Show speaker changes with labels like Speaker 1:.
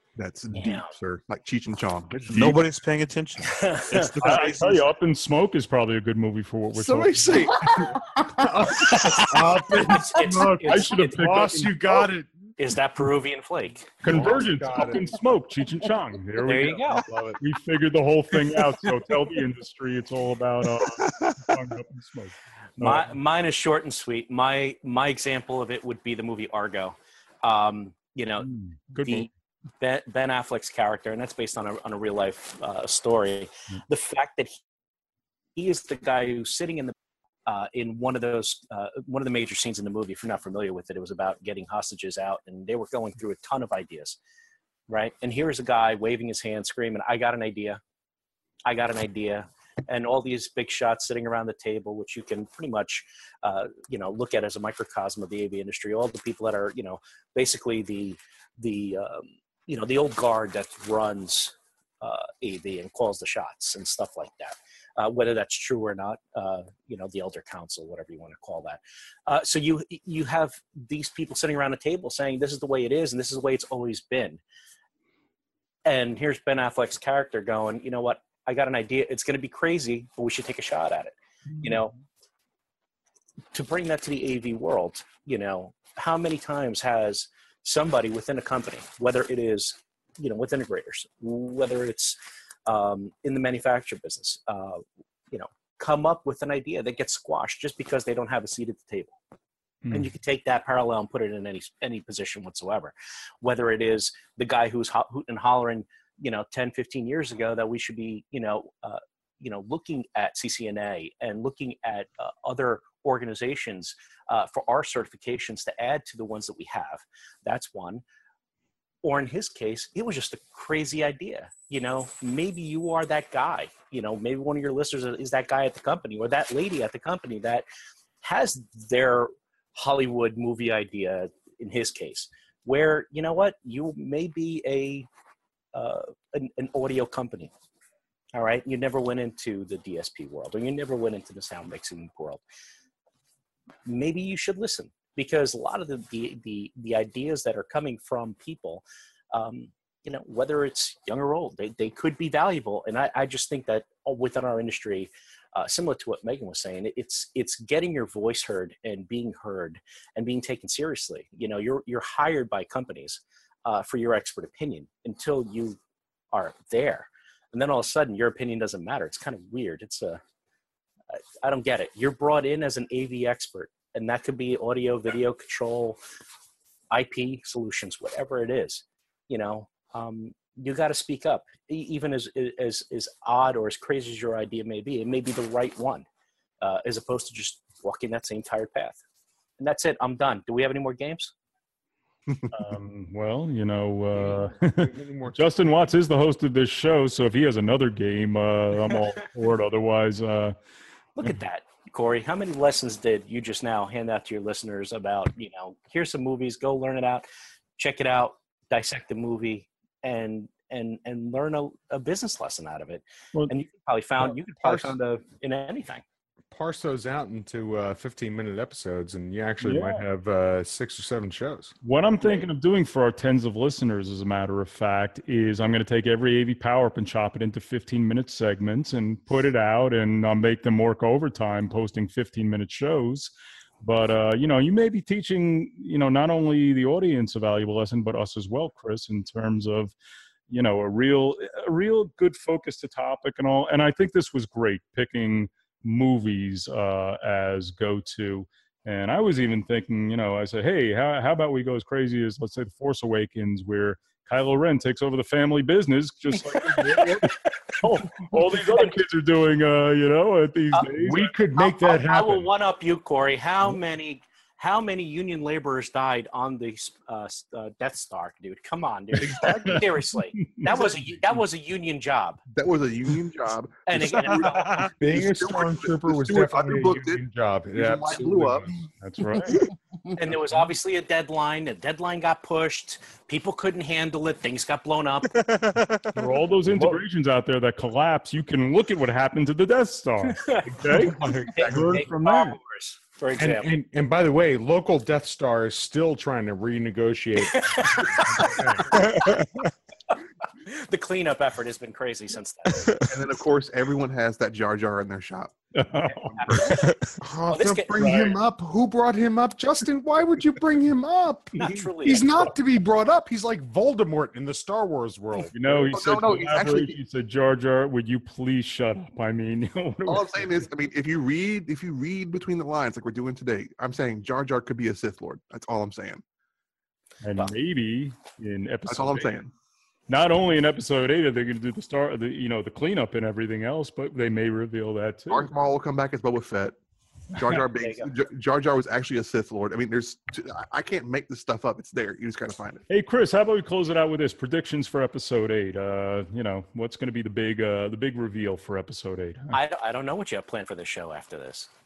Speaker 1: That's deep, sir. Like Cheech and Chong.
Speaker 2: Nobody's paying attention. It's the
Speaker 3: I, I tell you, Up in Smoke is probably a good movie for what we're
Speaker 4: Somebody
Speaker 3: talking.
Speaker 4: say, Up in
Speaker 5: It's- it's-
Speaker 4: smoke.
Speaker 3: I should have
Speaker 5: it's-
Speaker 3: picked Up
Speaker 4: boss,
Speaker 3: in
Speaker 4: you got it.
Speaker 5: Is that Peruvian flake?
Speaker 3: Convergence,
Speaker 4: Got
Speaker 3: Up
Speaker 4: it.
Speaker 3: in Smoke, Cheech and Chong. There,
Speaker 5: There
Speaker 3: we
Speaker 5: you
Speaker 3: go.
Speaker 5: go.
Speaker 4: Love it.
Speaker 3: We figured the whole thing out. So tell the industry it's all about uh, Up in Smoke.
Speaker 5: My, mine is short and sweet. My my example of it would be the movie Argo. Um, you know,
Speaker 3: Mm, good
Speaker 5: the
Speaker 3: movie.
Speaker 5: Ben, ben Affleck's character, and that's based on a on a real life uh, story.
Speaker 3: Mm.
Speaker 5: The fact that he, he is the guy who's sitting in the uh, in one of those uh, one of the major scenes in the movie. If you're not familiar with it, it was about getting hostages out, and they were going through a ton of ideas, right? And here is a guy waving his hand, screaming, "I got an idea! I got an idea!" And all these big shots sitting around the table, which you can pretty much, uh, you know, look at as a microcosm of the AV industry. All the people that are, you know, basically the the um, you know the old guard that runs uh, AV and calls the shots and stuff like that. Uh, whether that's true or not, uh, you know, the elder council, whatever you want to call that. Uh, so you you have these people sitting around a table saying this is the way it is and this is the way it's always been. And here's Ben Affleck's character going, you know what? I got an idea. It's going to be crazy, but we should take a shot at it. You know, to bring that to the AV world, you know, how many times has somebody within a company, whether it is, you know, with integrators, whether it's um, in the manufacturer business, uh, you know, come up with an idea that gets squashed just because they don't have a seat at the table.
Speaker 3: Hmm.
Speaker 5: And you can take that parallel and put it in any any position whatsoever, whether it is the guy who's ho- hooting and hollering, you know, 10, 15 years ago that we should be, you know, uh, you know, looking at CCNA and looking at uh, other organizations uh, for our certifications to add to the ones that we have. That's one. Or in his case, it was just a crazy idea. You know, maybe you are that guy. You know, maybe one of your listeners is that guy at the company or that lady at the company that has their Hollywood movie idea. In his case, where you know what, you may be a uh, an, an audio company All right. You never went into the DSP world or you never went into the sound mixing world. Maybe you should listen because a lot of the, the, the, the ideas that are coming from people, um, you know, whether it's young or old, they, they could be valuable. And I, I just think that within our industry, uh, similar to what Megan was saying, it's it's getting your voice heard and being heard and being taken seriously. You know, you're you're hired by companies uh, for your expert opinion until you are there, and then all of a sudden your opinion doesn't matter. It's kind of weird. It's a I, I don't get it. You're brought in as an AV expert, and that could be audio, video control, IP solutions, whatever it is. You know, um, you got to speak up E- even as as as odd or as crazy as your idea may be it may be the right one uh, as opposed to just walking that same tired path and that's it i'm done do we have any more games
Speaker 3: Um, well, you know, uh, Justin Watts is the host of this show, so if he has another game, uh, I'm all for it. Otherwise, uh,
Speaker 5: look at that corey. How many lessons did you just now hand out to your listeners about you know here's some movies go learn it out check it out dissect the movie and and and learn a, a business lesson out of it?
Speaker 3: Well-
Speaker 5: and you could probably found you could probably
Speaker 4: Parse-
Speaker 5: found a, in anything
Speaker 4: parse those out into uh, 15 minute episodes and you actually might have uh, six or seven shows
Speaker 3: What I'm thinking of doing for our tens of listeners, as a matter of fact, is I'm going to take every AV Power Up and chop it into 15 minute segments and put it out and I'll make them work overtime posting 15 minute shows. But, uh, you know, you may be teaching, you know, not only the audience a valuable lesson, but us as well, Chris, in terms of, you know, a real, a real good focus to topic and all. And I think this was great picking movies uh, as go to. And I was even thinking, you know, I said, hey, how, how about we go as crazy as, let's say, The Force Awakens, where Kylo Ren takes over the family business, just like all, all these other kids are doing, uh, you know, at these
Speaker 5: Uh,
Speaker 3: days.
Speaker 4: we could make that
Speaker 5: I, I will one up you, Corey. How many how many union laborers died on the uh, uh, Death Star, dude? Come on, dude. Seriously, that was a that was a union job.
Speaker 1: That was a union job.
Speaker 5: And again,
Speaker 4: being a
Speaker 1: the steward-
Speaker 4: stormtrooper was definitely a
Speaker 1: underbooked it.
Speaker 4: union job
Speaker 1: Reason
Speaker 4: yeah,
Speaker 1: why blew up.
Speaker 3: That's right.
Speaker 5: and there was obviously a deadline. The deadline got pushed. People couldn't handle it. Things got blown up.
Speaker 3: For all those integrations out there that collapse, you can look at what happened to the Death Star. Okay? Learn
Speaker 5: Take
Speaker 3: from
Speaker 5: Star
Speaker 3: that.
Speaker 5: Wars, for
Speaker 4: And, and, and by the way, local Death Star is still trying to renegotiate.
Speaker 5: the cleanup effort has been crazy since then.
Speaker 1: And then, of course, everyone has that Jar Jar in their shop.
Speaker 4: Oh, oh
Speaker 5: this
Speaker 4: don't
Speaker 5: get-
Speaker 4: bring him up. Who brought him up? Justin, why would you bring him up?
Speaker 5: Naturally,
Speaker 4: He's not to be brought up. He's like Voldemort in the Star Wars world.
Speaker 3: You know, he
Speaker 1: Oh,
Speaker 3: said,
Speaker 1: no, no, he's actually-
Speaker 3: he said, Jar Jar, would you please shut up? I mean,
Speaker 1: All I'm saying is, I mean, if you read, if you read between the lines like we're doing today, I'm saying Jar Jar could be a Sith Lord. That's all I'm saying.
Speaker 3: and maybe in episode
Speaker 1: That's all I'm
Speaker 3: eight-
Speaker 1: saying.
Speaker 3: Not only in episode eight are they going to do the start, the you know, the cleanup and everything else, but they may reveal that too.
Speaker 1: Darth Maul will come back as Boba Fett. Jar Jar
Speaker 5: There
Speaker 1: Binks. Jar- Jar Jar was actually a Sith Lord. I mean, there's, I- I can't make this stuff up. It's there. You just gotta find it.
Speaker 3: Hey Chris, how about we close it out with this predictions for episode eight? Uh, you know, what's going to be the big, uh, the big reveal for episode eight? huh?
Speaker 5: I, I don't know what you have planned for the show after this.